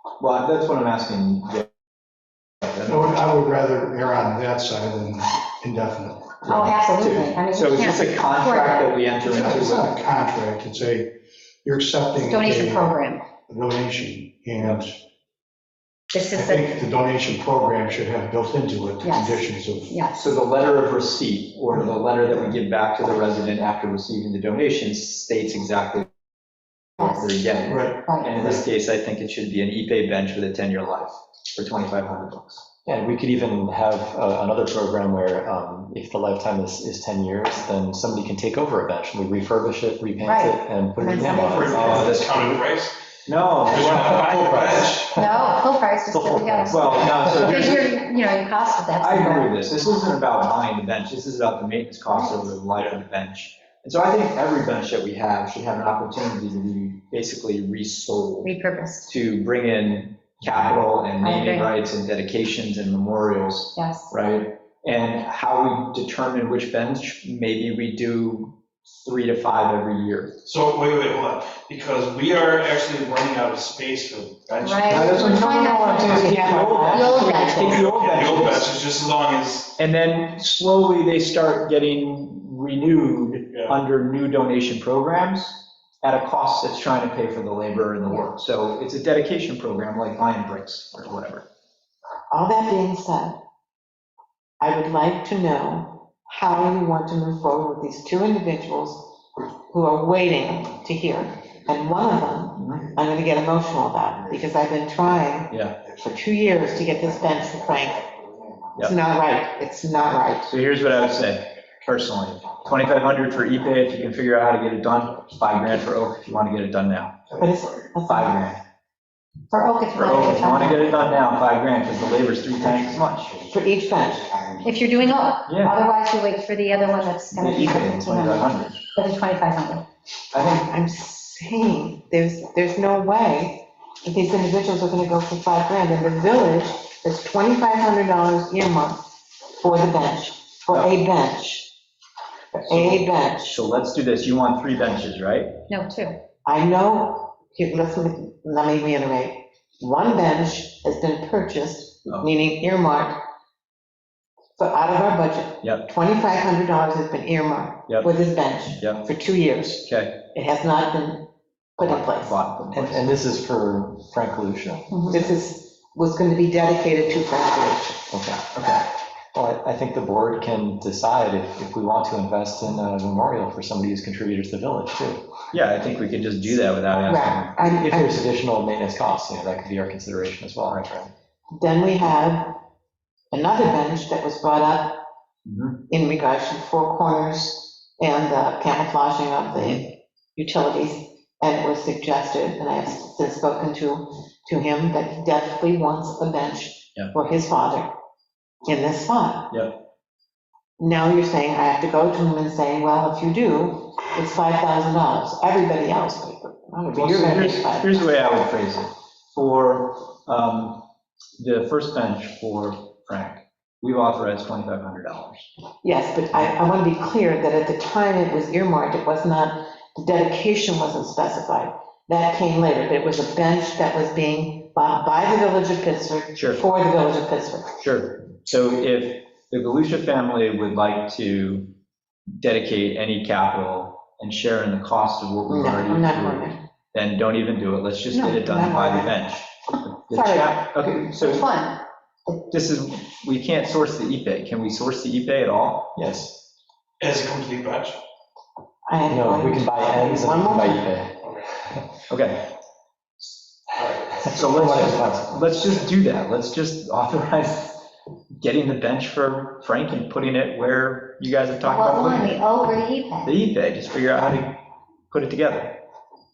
Well, that's what I'm asking. yeah. I would- I would rather err on that side than indefinite. Oh, absolutely. I mean, So you is this can't, a contract that we enter It's into? not- it's with- not a contract, it's a, you're accepting. a donation program. Donation, and This I is the, think the donation program should have built into it the Yes. conditions of, yes, So the letter of receipt, or the letter that we give back to the resident after receiving the donation states exactly what they're yes, getting. right, And in right. this case, I think it should be an ePay bench with a 10-year life for 2,500 bucks. And we could even have uh, another program where um, if the lifetime is, is 10 years, then somebody can take over a bench. We refurbish it, repaint Right. it, and put And it then in For somebody- on. a discounted price, No. because you're not buying a bench. No, full price, just, Full we price. got Well, no, so because here's, you're, you know, your cost of that's. I agree with this. This isn't about buying the bench. This is about the maintenance costs over the life of the bench. And so I think every bench that we have should have an opportunity to be basically resold Repurposed, to bring in capital and I naming agree. rights and dedications and memorials yes. right? And how we determine which bench, maybe we do three to five every year. So wait, wait, hold on, because we are actually running out of space for benches. Right. Now, that's what- no, no, no, I'm saying is keep the old benches. The old benches. Keep the old Yeah, the old benches. benches, just as long as, And then slowly they start getting renewed yeah, under new donation programs at a cost that's trying to pay for the labor and the work. So it's a dedication program like Lion Bricks or whatever. All that being said, I would like to know how you want to move forward with these two individuals who are waiting to hear. And one of them, Mm-hmm. I'm gonna get emotional about, because I've been trying Yeah. for two years to get this bench for Frank. It's not right, it's not right. So here's what I would say personally, 2,500 for ePay if you can figure out how to get it done, five grand for Oak if you want to get it done now, But it's, that's five not- grand. For Oak, it's For Oak, if you want to not. get it done now, five grand, because the labor's three times as much. for each bench. If you're doing Oak, Yeah. otherwise you wait for the other one that's The going to be. eBay is 2,500. For the 2,500. I think, I'm saying, there's, there's no way that these individuals are gonna go for five grand, and the village is twenty-five hundred dollars earmarked for the bench, for a bench, for a bench. so let's do this, you want three benches, right? No, two. I know, here, listen, let me reiterate, one bench has been purchased, Oh. meaning earmarked, so out of our budget. Yep. Twenty-five hundred dollars has been earmarked Yep. for this bench Yep. for two years. Okay. It has not been put in place. Bought them. And and this is for Frank Lucia. This is, was going to be dedicated to Frank Village. Okay, okay. Well, I I think the board can decide if, if we want to invest in a memorial for somebody who's contributed to the village too. Yeah, I think we could just do that without asking. Right. I'm- If I'm- there's additional maintenance costs, you know, that could be our consideration as well, right, Frank? Then we have another bench that was brought up Mhm. in regards to Four Corners and the camouflaging of the utilities. And it was suggested, and I have since spoken to, to him, that he definitely wants a bench Yeah. for his father in this spot. Yeah. Now you're saying I have to go to him and say, well, if you do, it's $5,000. Everybody else, you're Well, so going to Here's pay five. here's the way I would phrase it. For um, the first bench for Frank, we've authorized $2,500. Yes, but I, I want to be clear that at the time it was earmarked, it was not, the dedication wasn't specified. That came later, but it was a bench that was being bought by the village of Pittsburgh Sure. for the village of Pittsburgh. Sure. So if the Galusha family would like to dedicate any capital and share in the cost of what No, we've already I'm not going approved, there. then don't even do it. Let's just get it No, done no, by no. the bench. The Sorry. chap- Okay, Which so one? this is, we can't source the e Can we source the e at all? Yes. as a complete bench. I am No, going- we can buy ends and One we can more buy time. eBay. Okay, So let's just- let's just do that. Let's just authorize getting the bench for Frank and putting it where you guys have talked What about one, putting the it. Oak or the E-Pay? The e just figure out how to put it together.